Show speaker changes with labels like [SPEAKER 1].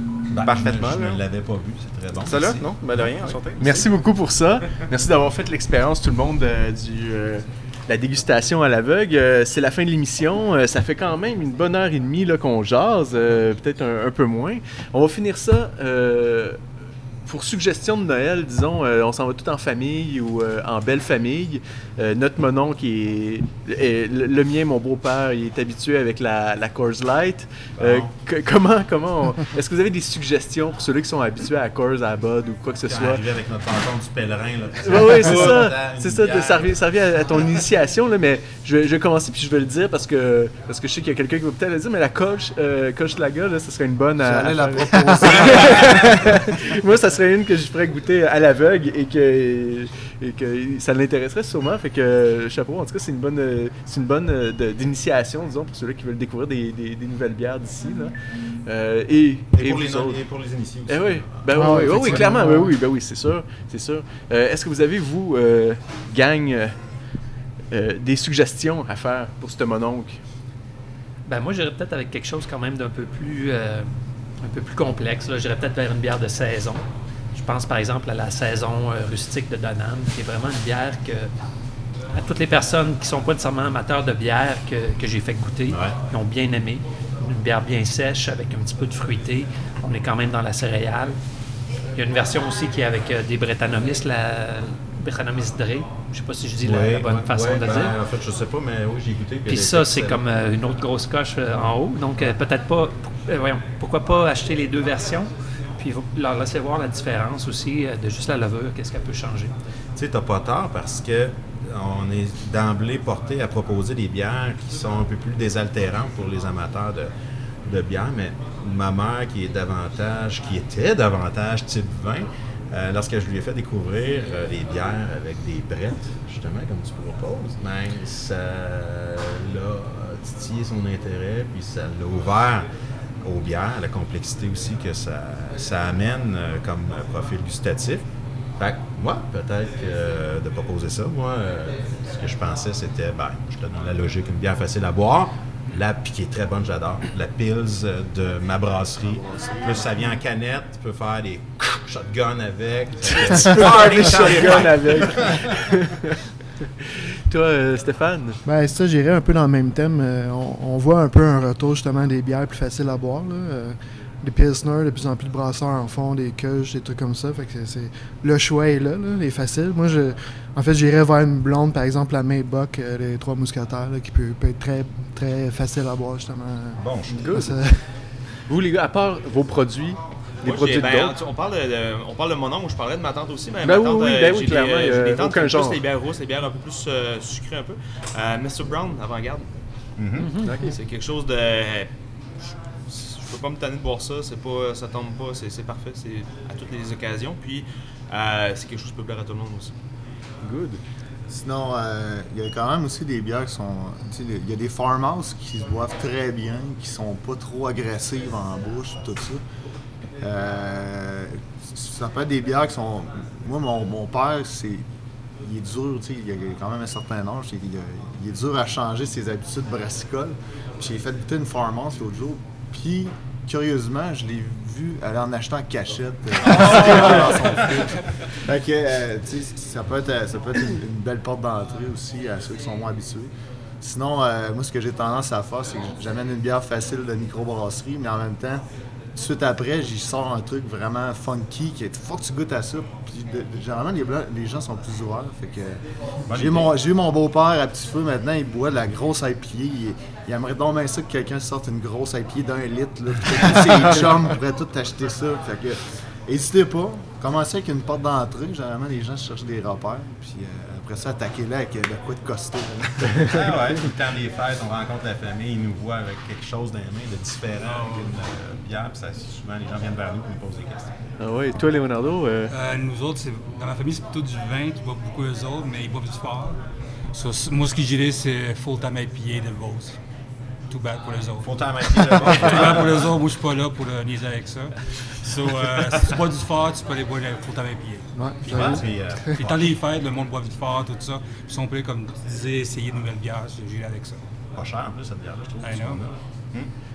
[SPEAKER 1] Ben,
[SPEAKER 2] parfaitement.
[SPEAKER 1] Je ne l'avais pas vu, c'est très bon.
[SPEAKER 2] Ça là? Non? Ben de rien, enchanté.
[SPEAKER 3] Merci beaucoup pour ça. Merci d'avoir fait l'expérience, tout le monde, euh, du, euh, la dégustation à l'aveugle. Euh, c'est la fin de l'émission. Euh, ça fait quand même une bonne heure et demie qu'on jase, euh, peut-être un, un peu moins. On va finir ça euh, pour suggestion de Noël, disons. euh, on s'en va tout en famille ou euh, en belle famille. Euh, notre monon qui est, est- le, le mien, mon beau-père, il est habitué avec la, la Coors Light. Euh,
[SPEAKER 1] Bon.
[SPEAKER 3] que- comment, comment on- Est-ce que vous avez des suggestions pour ceux qui sont habitués à Coors, à Bud ou quoi que ce
[SPEAKER 1] Quand
[SPEAKER 3] soit?
[SPEAKER 1] arrivé avec notre pantalon du pèlerin. Là,
[SPEAKER 3] Oui, c'est ça. C'est ça, de- ça revient, ça revient à, à ton initiation, là, mais je vais, je vais commencer puis je vais le dire parce que, parce que je sais qu'il y a quelqu'un qui va peut-être le dire, mais la coach, euh, coach Laga, là, ça serait une bonne à,
[SPEAKER 4] J'allais
[SPEAKER 3] à
[SPEAKER 4] la
[SPEAKER 3] faire.
[SPEAKER 4] proposer.
[SPEAKER 3] Moi, ça serait une que je ferais goûter à l'aveugle et que, et que ça l'intéresserait sûrement. Fait que, chapeau, en tout cas, c'est une bonne, c'est une bonne euh, de- d'initiation, disons, pour ceux-là qui veulent découvrir des, des- des nouvelles bières d'ici. là. Euh, et,
[SPEAKER 1] Et, pour les,
[SPEAKER 3] autres.
[SPEAKER 1] et pour les initiés aussi.
[SPEAKER 3] Eh oui, ben
[SPEAKER 5] Ah,
[SPEAKER 3] oui, oui, oui, clairement, ben oui, ben oui, c'est sûr, c'est sûr. Euh, Est-ce que vous avez, vous, euh, gang, des suggestions à faire pour ce mononcle?
[SPEAKER 6] Ben moi, j'irais peut-être avec quelque chose quand même d'un peu plus, euh, un peu plus complexe. là. J'irais peut-être vers une bière de saison. Je pense par exemple à la saison euh, rustique de Donham, qui est vraiment une bière que à toutes les personnes qui sont pas nécessairement amateurs de bière que, que j'ai fait goûter,
[SPEAKER 1] Ouais.
[SPEAKER 6] ils ont bien aimé. Une bière bien sèche avec un petit peu de fruité. On est quand même dans la céréale. Il y a une version aussi qui est avec euh, des Brettanomyces, la Brettanomyces Dre. Je sais pas si je dis la- bonne
[SPEAKER 1] ouais,
[SPEAKER 6] façon de
[SPEAKER 1] ben,
[SPEAKER 6] dire.
[SPEAKER 1] En fait, je sais pas, mais oui, j'ai goûté.
[SPEAKER 6] Puis ça, c'est comme euh, une autre grosse coche euh, en haut. Donc, euh, peut-être pas. voyons, pourquoi pas acheter les deux versions, puis leur laisser voir la différence aussi euh, de juste la levure, qu'est-ce qu'elle peut changer.
[SPEAKER 1] Tu sais, t'as pas tort parce que on est d'emblée porté à proposer des bières qui sont un peu plus désaltérantes pour les amateurs de, de bière, mais ma mère qui est davantage, qui était davantage type vin, euh, lorsque je lui ai fait découvrir euh, les bières avec des brettes, justement, comme tu proposes, ben, ça l'a titillé son intérêt, puis ça l'a ouvert aux bières, la complexité aussi que ça, ça amène euh, comme profil gustatif. Fait que, moi, peut-être euh, de proposer ça, moi, euh, ce que je pensais, c'était, ben, je te donne la logique, une bière facile à boire, la, puis qui est très bonne, j'adore, la Pils de ma brasserie. Plus ça vient en canette, tu peux faire des shotguns avec.
[SPEAKER 3] Tu peux faire des shotguns avec. Toi, euh, Stéphane?
[SPEAKER 5] Ben, ça, j'irais un peu dans le même thème. Euh, on, on voit un peu un retour justement des bières plus faciles à boire. Là. Euh, des Pilsner, de plus en plus de brasseurs en font, des Kush, des trucs comme ça. Fait que c'est- c'est- le choix est là, là, il est facile. Moi, je, en fait, j'irais vers une blonde, par exemple, la Maybach, euh, les Trois Mousquetaires, là, qui peut, peut être très, très facile à boire, justement.
[SPEAKER 1] Bon, je
[SPEAKER 3] Good.
[SPEAKER 5] Ça-
[SPEAKER 3] Vous, les gars, à part vos produits, des
[SPEAKER 7] Moi,
[SPEAKER 3] produits
[SPEAKER 7] j'ai-
[SPEAKER 3] de
[SPEAKER 7] ben,
[SPEAKER 3] d'autres,
[SPEAKER 7] on parle de, de- on parle de mon oncle, je parlais de ma tante aussi, mais
[SPEAKER 3] Ben
[SPEAKER 7] ma tante,
[SPEAKER 3] oui,
[SPEAKER 7] euh,
[SPEAKER 3] ben oui,
[SPEAKER 7] j'ai
[SPEAKER 3] clairement,
[SPEAKER 7] des, euh,
[SPEAKER 3] il y a
[SPEAKER 7] j'ai des tantes
[SPEAKER 3] aucun
[SPEAKER 7] qui aiment
[SPEAKER 3] genre.
[SPEAKER 7] plus les bières rousses, les bières un peu plus euh, sucrées un peu. Euh, Mr. Brown, avant-garde, c'est quelque chose de... Je, je peux pas me tanner de boire ça, c'est pas, ça tombe pas, c'est parfait, c'est à toutes les occasions. Puis euh, c'est quelque chose qui peut plaire à tout le monde aussi.
[SPEAKER 3] Good.
[SPEAKER 4] Sinon, euh, il y a quand même aussi des bières qui sont. Il y a des farmhouse qui se boivent très bien, qui sont pas trop agressives en bouche, tout ça. Euh, ça peut être des bières qui sont. Moi, mon, mon père, c'est. Il est dur, tu sais, il a quand même un certain âge. Il, il a- il est dur à changer ses habitudes brassicoles. J'ai fait goûter une farmhouse l'autre jour. Puis, curieusement, je l'ai vu aller en achetant en cachette. euh, dans son. Fait que, euh, tu sais, ça peut être, ça peut être une, une belle porte d'entrée aussi à ceux qui sont moins habitués. Sinon, euh, moi, ce que j'ai tendance à faire, c'est que j'amène une bière facile de microbrasserie, mais en même temps, suite après, j'y sors un truc vraiment funky qui est faut que tu goûtes à ça. Puis de- de- généralement, les, blancs- les gens sont plus ouverts. Fait que j'ai mon, j'ai eu mon beau-père à petit feu maintenant, il boit de la grosse IPA. Il, il aimerait donc bien ça que quelqu'un sorte une grosse IPA d'un litre. Là, ses chums pourraient tout acheter ça. Fait que, n'hésitez pas. Commencez avec une porte d'entrée. Généralement, les gens cherchent des repères. Puis euh, après ça, attaquez-la avec euh, de quoi de costaud.
[SPEAKER 1] Ah ouais, le temps des fêtes, on rencontre la famille, ils nous voient avec quelque chose dans les mains de différent qu'une euh, bière, puis ça, souvent les gens viennent vers nous pour nous poser des questions.
[SPEAKER 3] Ah ouais, toi, Leonardo, euh,
[SPEAKER 8] Euh, nous autres, c'est- dans ma famille, c'est plutôt du vin qui boivent beaucoup eux autres, mais ils boivent du fort. So, moi, ce que j'irais, c'est Full Time IPA de Vos. Tout bad pour les autres.
[SPEAKER 1] Faut t'en le
[SPEAKER 8] Tout bad pour les autres, moi, je suis pas là pour le niaiser avec ça. So, euh, si tu bois du fort, tu peux aller boire Full Time IPA.
[SPEAKER 5] Ouais,
[SPEAKER 1] euh,
[SPEAKER 8] Puis, tant les fêtes, le monde boit du fort, tout ça. Puis, si on peut, comme tu disais, essayer de nouvelles bières, j'irais avec ça.
[SPEAKER 1] pas cher en plus cette bière-là, je trouve.
[SPEAKER 8] I know.